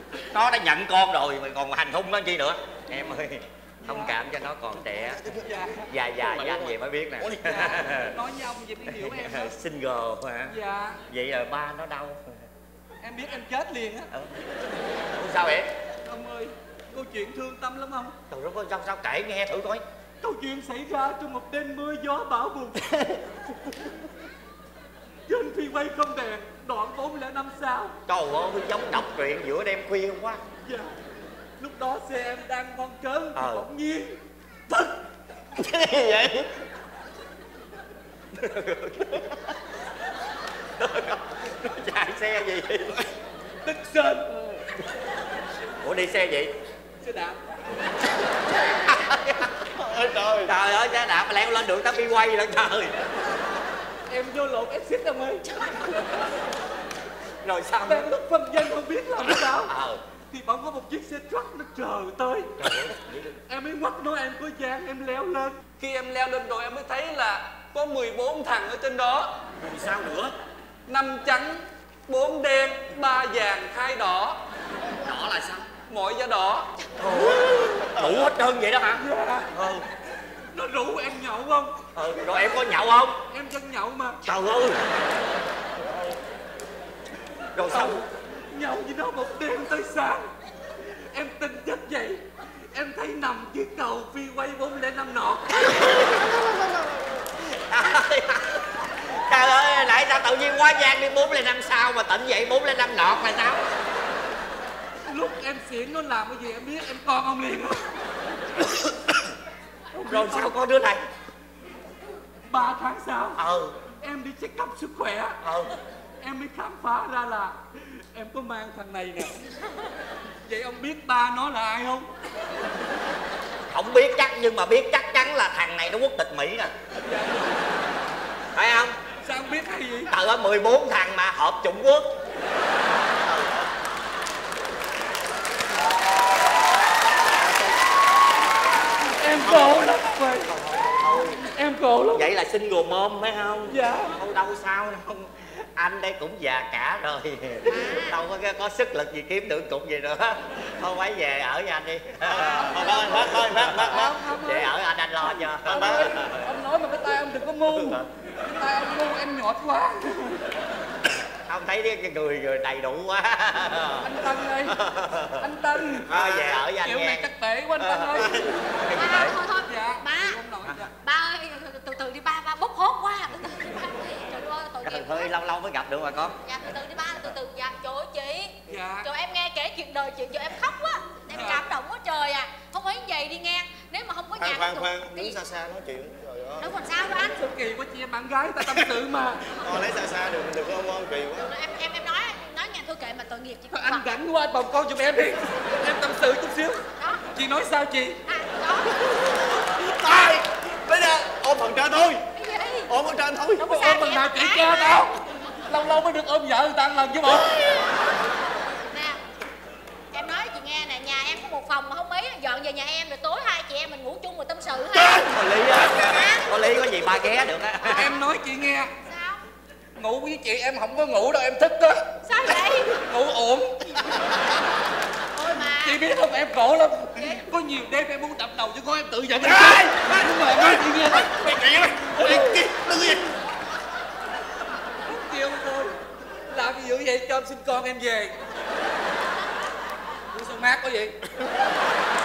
Nó đã nhận con rồi mày còn hành hung nó chi nữa? Em ơi thông cảm cho nó còn trẻ. Dạ. Dài dài danh gì mới biết nè. Nói với ông vậy mới hiểu em đó Single hả? Dạ. Vậy là ba nó đâu em biết em chết liền á. Ờ. Sao vậy? Ông ơi câu chuyện thương tâm lắm không? Trời đất ơi sao sao kể nghe thử coi. Câu chuyện xảy ra trong một đêm mưa gió bão bùng. Trên phi quay không đèn đoạn 405 sao. Trời ơi giống đọc truyện giữa đêm khuya quá. Dạ. Lúc đó xe em đang ngon thì Ờ. bỗng nhiên cái gì vậy? Chạy xe gì tức sên Ủa đi xe gì xe đạp. Trời. Trời ơi xe đạp mà leo lên đường tao đi quay lên trời. Em vô lộn exit ông ơi Rồi sao? Đang lúc phân dân không biết làm sao. Ờ. Thì bỗng có một chiếc xe truck nó chờ tới. Em mới ngoắt nói em có gian em leo lên. Khi em leo lên rồi em mới thấy là có 14 thằng ở trên đó. Rồi sao nữa? Năm trắng bốn đen ba vàng hai đỏ. Đỏ là sao? Mọi da đỏ. Đủ hết trơn vậy đó hả? Dạ. Ừ. Nó rủ em nhậu không? Ừ, rồi em có nhậu không? Em chân nhậu mà. Trời ơi. Rồi sao? Nhậu với nó một đêm tới sáng. Em tin giấc vậy em thấy nằm dưới cầu phi quay bốn lẻ năm nọt trời ơi nãy sao tự nhiên quá giang đi bốn lên năm sau mà tỉnh dậy bốn lên năm nọt là sao? Lúc em xỉn nó làm cái gì em biết em con ông liền. Rồi sao có đứa này? Ba tháng sau ừ. em đi check up sức khỏe. Ừ. Em mới khám phá ra là em có mang thằng này nè. Vậy ông biết ba nó là ai không? Không biết chắc nhưng mà biết chắc chắn là thằng này nó quốc tịch mỹ nè phải không sao ông ơi 14 thằng mà họp Trung Quốc. Em khổ lắm vậy em khổ lắm. Vậy là single mom phải không? Dạ. Không đâu sao đâu. Anh đây cũng già cả rồi. Đâu có có sức lực gì kiếm được cục gì nữa. Thôi mấy về ở với anh đi. Thôi thôi bác thôi bác bác về ở anh anh lo cho. Ông nói mà cái tay ông đừng có ngu tay ông ngu em nhọt quá. Không thấy cái người người đầy đủ quá. Anh tân ơi. Anh tân. Thôi về ở với anh kiểu này nghe chắc tệ quá anh tân ơi. Ba thôi thôi. Dạ ba. dạ. Ba ơi từ từ đi ba ba bốc hốt quá. Từ từ đi ba trời ơi tội nghiệp quá. hơi lâu lâu mới gặp được mà con. Dạ từ từ đi ba từ từ. Dạ trời ơi chị. Dạ. Trời em nghe kể chuyện đời chị cho em khóc quá. Em cảm động quá trời à. Không ấy vậy đi nghe. Nếu mà không có nhà khoan khoan. khoan đứng xa xa nói chuyện đâu còn sao đâu anh sao kỳ quá chị em bạn gái ta tâm sự mà. Con lấy xa xa đừng có ôm ôm kỳ quá. Em em em nói nói nghe tôi kệ mà tội nghiệp chị anh rảnh quá anh bồng con giùm em đi. Em tâm sự chút xíu. Đó. Chị nói sao chị? À đó. Tay bây giờ ôm phần trên thôi. Cái gì? Ôm phần trên thôi. Đâu có ôm chị nào chị cha tao? Lâu lâu mới được ôm vợ người ta một lần chứ bộ. Nè em nói chị nghe nè nhà em có một phòng mà không ý dọn về nhà em rồi tối hai chị em mình ngủ chung rồi tâm sự ha có lý có có gì ba ghé được á. Em nói chị nghe. Sao ngủ với chị em không có ngủ đâu em thức á. Sao vậy? Ngủ ổn. Thôi mà chị biết không em khổ lắm. Có nhiều đêm em muốn đập đầu cho con em tự giận em. Chết mà em nói chị nghe mày mày kìa đừng gì? Kêu thôi. Làm gì dữ vậy? Cho em xin con em về. Uống sông mát có gì